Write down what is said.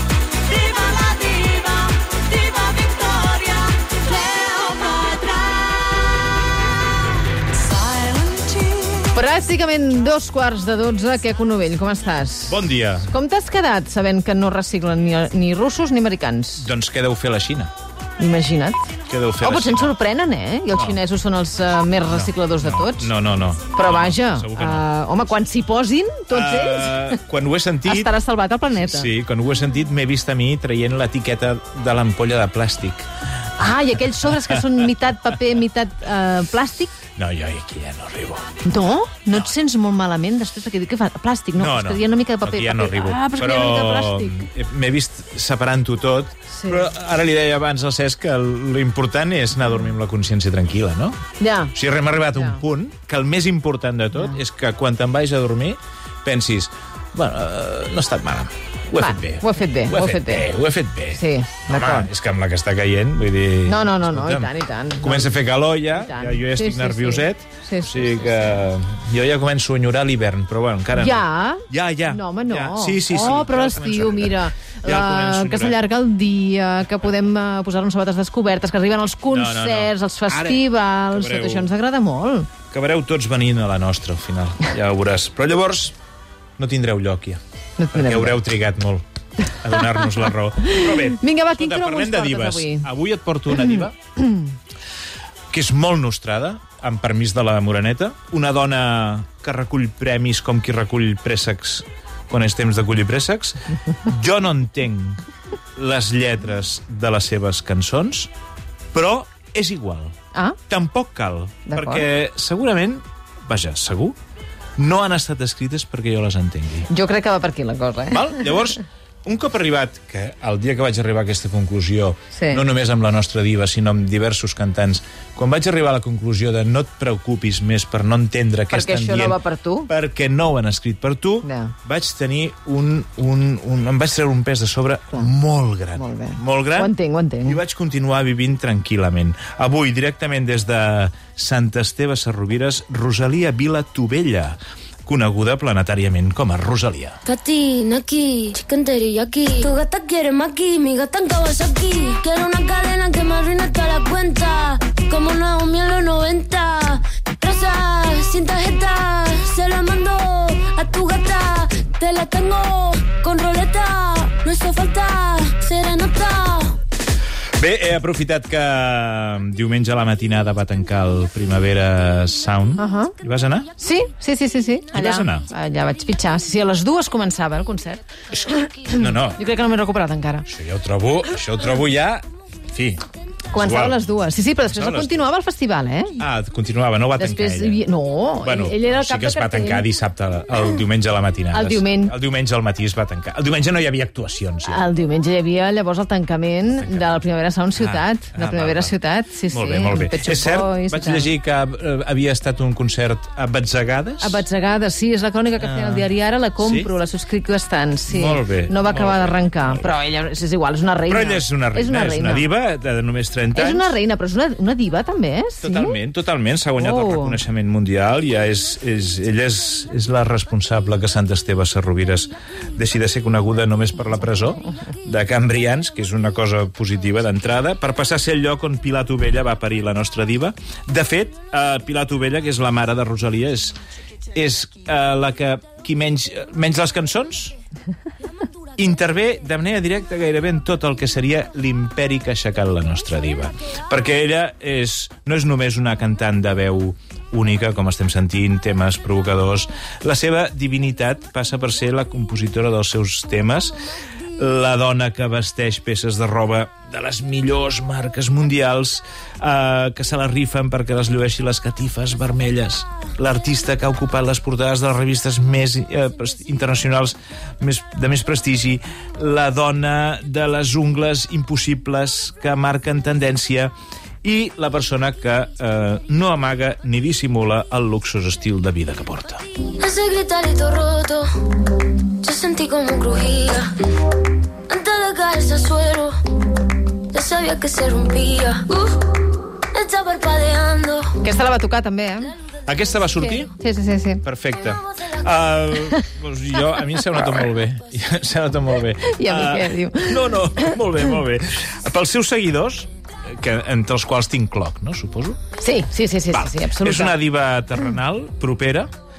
Pràcticament dos quarts de dotze. Què, Conovell, com estàs? Bon dia. Com t'has quedat sabent que no reciclen ni, ni russos ni americans? Doncs què deu fer la Xina? Imagina't. Què deu fer Oh, la potser ens Xina? sorprenen, eh? I els xinesos són els uh, més recicladors de tots. No, no, no. Però vaja, segur que no. uh, home, quan s'hi posin, tots ells, Eh, quan ho he sentit... estarà salvat el planeta. Sí, quan ho he sentit m'he vist a mi traient l'etiqueta de l'ampolla de plàstic. Ah, i aquells sobres que són mitat paper, mitat uh, plàstic, No, jo aquí ja no arribo. No? No et sents molt malament després de que diu que fa plàstic? No, és que hi ha una mica de paper. aquí ja no paper. arribo. Ah, però, però... hi ha una mica de plàstic. plàstic. M'he vist separant-ho tot. Sí. Però ara li deia abans al Cesc que l'important és anar a dormir amb la consciència tranquil·la, no? Ja. O sigui, hem arribat a un Ja. punt que el més important de tot és que quan te'n vagis a dormir pensis, bueno, eh, no ha estat mal, ho he Va, fet bé. ho he fet bé, ho he fet bé. Ho he fet bé. Sí, Home, d'acord. és que amb la que està caient, vull dir... No, no, no, no, i escolta'm, tant, i tant. Comença a fer calor ja, I tant. ja jo ja Sí, estic sí, sí. nervioset, Sí, sí, o sigui sí, sí. que jo ja començo a enyorar l'hivern, però bueno, encara Ja? no. Ja? Ja, No, home, no. Ja. Sí, sí, sí. Oh, però ja el començo l'estiu, a mira, la, enyorar. el començo a que enyorar. s'allarga el dia, que podem eh, posar-nos sabates descobertes, que arriben els concerts, no. els festivals, Ara, tot això ens agrada molt. Acabareu tots venint a la nostra, al final. Ja ho veuràs. Però llavors no tindreu lloc, ja. No et Perquè mirem. haureu trigat molt a donar-nos la raó. Però bé, Vinga, va, quin escolta, cromo parlem ens de portes divas. avui? Avui et porto una diva que és molt nostrada, amb permís de la Moreneta, una dona que recull premis com qui recull préssecs quan és temps de collir préssecs. Jo no entenc les lletres de les seves cançons, però és igual Ah, tampoc cal, D'acord. perquè segurament, vaja, segur, no han estat escrites perquè jo les entengui. jo crec que va per aquí la cosa, eh? Val? Llavors, un cop arribat, que el dia que vaig arribar a aquesta conclusió, Sí. no només amb la nostra diva, sinó amb diversos cantants, quan vaig arribar a la conclusió de no et preocupis més per no entendre què Perquè estan això no dient, va per tu. perquè no ho han escrit per tu, Ja. vaig tenir un, un, un... Em vaig treure un pes de sobre molt gran. Molt bé. Molt gran. Ho entenc, ho entenc. I vaig continuar vivint tranquil·lament. Avui, directament des de Sant Esteve Sarrovires, Rosalia Vila Tovella, coneguda planetàriament com a Rosalia. Katy, Naki, chicken teriyaki. Tu gata quiere maki, mi gata en Kawasaki. Quiero una cadena que me arruine toda la cuenta. Como Naomi en los 90. Rosa, sin tarjeta. Se la mando a tu gata. Te la tengo con roleta. No hizo falta serenata. Bé, he aprofitat que um, diumenge a la matinada va tancar el Primavera Sound. Uh -huh. Hi vas anar? Sí, sí, sí, sí. sí. vas anar? allà vaig pitjar. Sí, sí, a les dues començava el concert. No, no, Jo crec que no m'he recuperat encara. això ja ho trobo, això ho trobo ja... En fi, Començava a les dues. Sí, sí, però després Començava no a les continuava el festival, eh? Ah, continuava, no va Després tancar hi ella. havia- no, ell- ell era el sí cap que es de va cartell. tancar dissabte, el diumenge a la matinada. El diumenge. El diumenge al matí es va tancar. El diumenge no hi havia actuacions. Ja. El diumenge hi havia llavors el tancament de la Primavera Sound Ciutat. Ah, Ah, la ah, Primavera val, val. Ciutat, sí, sí. molt bé, molt bé. amb Pet Shop És cert, Boys i vaig tal. llegir que eh, havia estat un concert a batzegades. A batzegades, sí, és la crònica que feien al diari. Ara la compro, Ah. Sí? la subscric bastant, sí. Molt bé, No va molt acabar bé, d'arrencar, molt bé. però ella és igual, és una reina. Però ella és una reina, és una, reina. diva de només 30 anys. És una reina, però és una, una diva també, eh? Sí? Totalment, totalment. S'ha guanyat Oh. el reconeixement mundial. Ja és, és, ella és, és la responsable que Sant Esteve Sarrovires deixi de ser coneguda només per la presó de Can Brians, que és una cosa positiva d'entrada, per passar a ser el lloc on Pilar Tovella va parir la nostra diva. De fet, eh, Pilar Tovella, que és la mare de Rosalia, és, és eh, la que qui menys, menys les cançons intervé de manera directa gairebé en tot el que seria l'imperi que ha aixecat la nostra diva. Perquè ella és, no és només una cantant de veu única, com estem sentint, temes provocadors. La seva divinitat passa per ser la compositora dels seus temes, la dona que vesteix peces de roba de les millors marques mundials eh, que se la rifen perquè les llueixi les catifes vermelles. L'artista que ha ocupat les portades de les revistes més eh, pres- internacionals més, de més prestigi. La dona de les ungles impossibles que marquen tendència i la persona que eh, no amaga ni dissimula el luxós estil de vida que porta. Ese gritarito roto. Yo sentí como crujía. Antes de caerse al suelo. Ya sabía que se rompía. Uf, está parpadeando. Aquesta la va tocar també, eh? Aquesta va sortir? Sí, sí, sí. sí. Perfecte. Uh, doncs jo, a mi em sembla tot molt bé. Em sembla tot molt bé. I a mi Eh, què diu? No, no, molt bé, molt bé. Pels seus seguidors, que, entre els quals tinc cloc, no, suposo? Sí, sí, sí, sí, sí, sí És absolutament. una diva terrenal, propera,